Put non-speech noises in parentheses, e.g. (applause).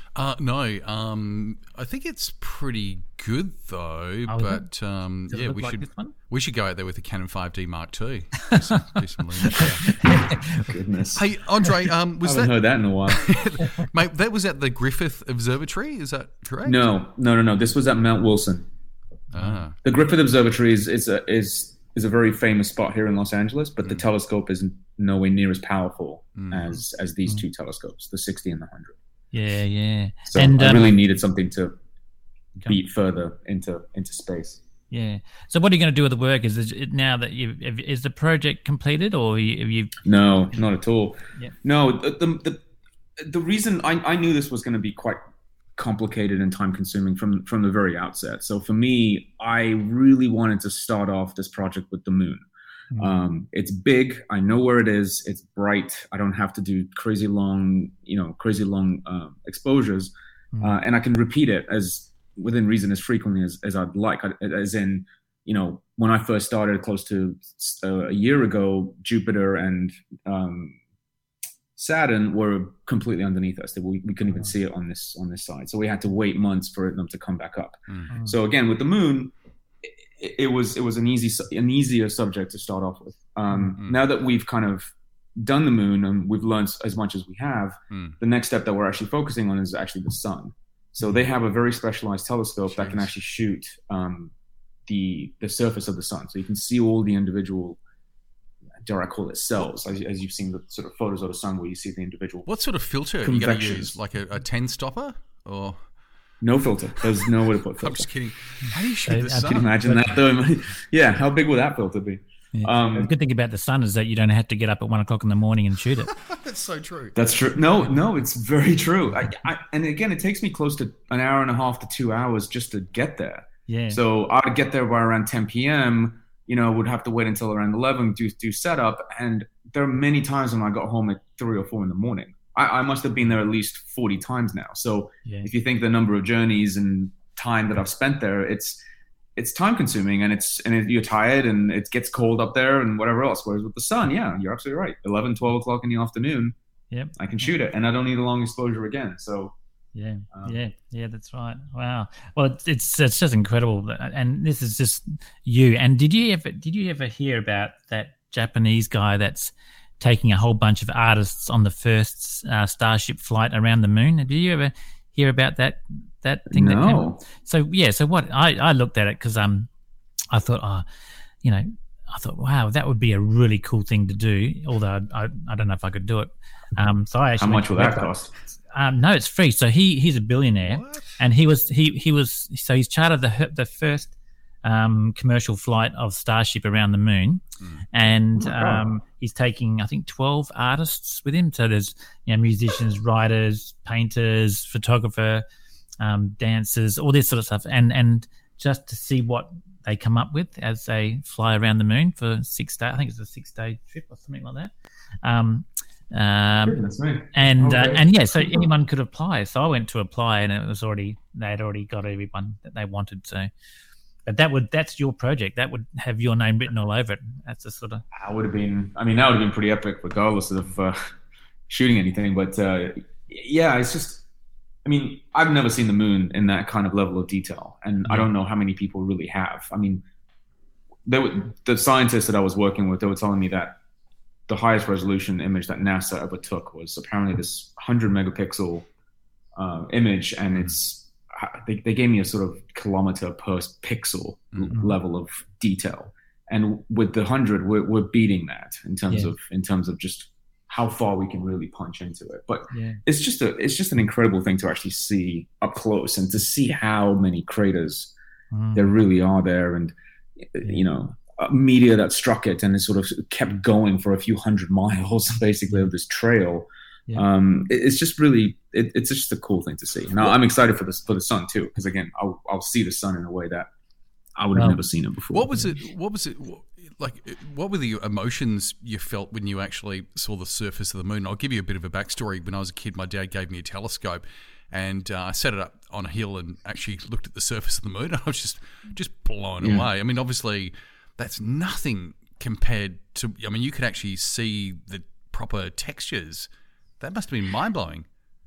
Uh, no, um, I think it's pretty good though. Oh, but um, Does it yeah, look we like should this one? we should go out there with the Canon 5D Mark II. (laughs) Do some, do some. (laughs) Goodness, hey, Andre, um, was I haven't that heard that in a while. (laughs) mate? That was at the Griffith Observatory. Is that correct? no, no, no, no. This was at Mount Wilson. Ah, The Griffith Observatory is is a, is is a very famous spot here in Los Angeles, but the telescope is nowhere near as powerful Mm. as as these two telescopes, the 60 and the 100. Yeah, (laughs) yeah. So And, I um, really needed something to beat further into into space. Yeah. So what are you going to do with the work? Is it now that you is the project completed, or you, have you? No, not at all. Yeah. No, the the the, the reason I, I knew this was going to be quite complicated and time consuming from from the very outset. So for me, I really wanted to start off this project with the moon. Mm. Um, it's big. I know where it is. It's bright. I don't have to do crazy long, you know, crazy long um, exposures, Mm. uh, and I can repeat it as within reason as frequently as, as I'd like. As in, you know, when I first started close to uh, a year ago, Jupiter and um, Saturn were completely underneath us. We, we couldn't even see it on this on this side, so we had to wait months for them to come back up. mm. So again, with the moon, it, it was it was an easy an easier subject to start off with. Um, Mhm. Now that we've kind of done the moon and we've learned as much as we have, Mm. the next step that we're actually focusing on is actually the sun. So they have a very specialized telescope that can actually shoot um, the the surface of the sun, so you can see all the individual. Dare I call it cells? As, as you've seen the sort of photos of the sun, where you see the individual. What sort of filter are you going to use? Like a, a 10 stopper? Or No filter. There's no way to put (laughs) filter. I'm just kidding. How do you So, shoot the uh, Can you sun? imagine that though? (laughs) yeah, how big would that filter be? Yeah. Um, the good thing about the sun is that you don't have to get up at one o'clock in the morning and shoot it. (laughs) That's so true. That's true. No, no, it's very true. I, I, and again, it takes me close to an hour and a half to two hours just to get there. Yeah. So I would get there by around 10 p.m. You know, would have to wait until around 11 do do setup. And there are many times when I got home at three or four in the morning. I, I must have been there at least 40 times now. So Yeah. if you think the number of journeys and time that I've spent there, it's it's time consuming and it's and it, you're tired and it gets cold up there and whatever else. Whereas with the sun, yeah, you're absolutely right. 11, 12 o'clock in the afternoon, Yep. I can shoot it and I don't need a long exposure again. So Yeah, Um, yeah, yeah. That's right. Wow. Well, it's it's, it's just incredible, and this is just you. And did you ever did you ever hear about that Japanese guy that's taking a whole bunch of artists on the first uh, Starship flight around the moon? Did you ever hear about that that thing? That no. so yeah, so what I, I looked at it because um I thought oh you know I thought wow that would be a really cool thing to do although I, I, I don't know if I could do it um so I How much will that cost? um no it's free so he he's a billionaire What? and he was he he was so he's chartered the the first um commercial flight of Starship around the moon and Oh, um he's taking I think 12 artists with him so there's you know musicians writers painters photographer um, dancers, all this sort of stuff, and and just to see what they come up with as they fly around the moon for six day. I think it's a six day trip or something like that. Um, um, Goodness me. and uh, and yeah, so anyone could apply. So I went to apply, and it was already they had already got everyone that they wanted. So, but that would that's your project. That would have your name written all over it. That's a sort of That would have been. I mean, that would have been pretty epic, regardless of uh, (laughs) shooting anything. But uh, yeah, it's just. I mean, I've never seen the moon in that kind of level of detail, and I don't know how many people really have. I mean, there were, the scientists that I was working with, they were telling me that the highest resolution image that NASA ever took was apparently this 100 megapixel uh, image, and it's they, they gave me a sort of kilometer per pixel Mhm. level of detail, and with the hundred, we're, we're beating that in terms Yeah. of in terms of just how far we can really punch into it. But yeah, it's just a it's just an incredible thing to actually see up close and to see how many craters Mm. there really are there, and you know. media that struck it and it sort of kept going for a few hundred (laughs) miles, basically, of this trail. Yeah. Um, it- it's just really, it, it's just a cool thing to see. And I- I'm excited for this for the sun too, because again, I'll, I'll see the sun in a way that I would have Well, never seen it before. What was it? What was it? wh- Like, what were the emotions you felt when you actually saw the surface of the moon? I'll give you a bit of a backstory. When I was a kid, my dad gave me a telescope, and uh, I set it up on a hill and actually looked at the surface of the moon. (laughs) I was just just blown Yeah. away. I mean, obviously, that's nothing compared to. I mean, you could actually see the proper textures. That must have been mind blowing.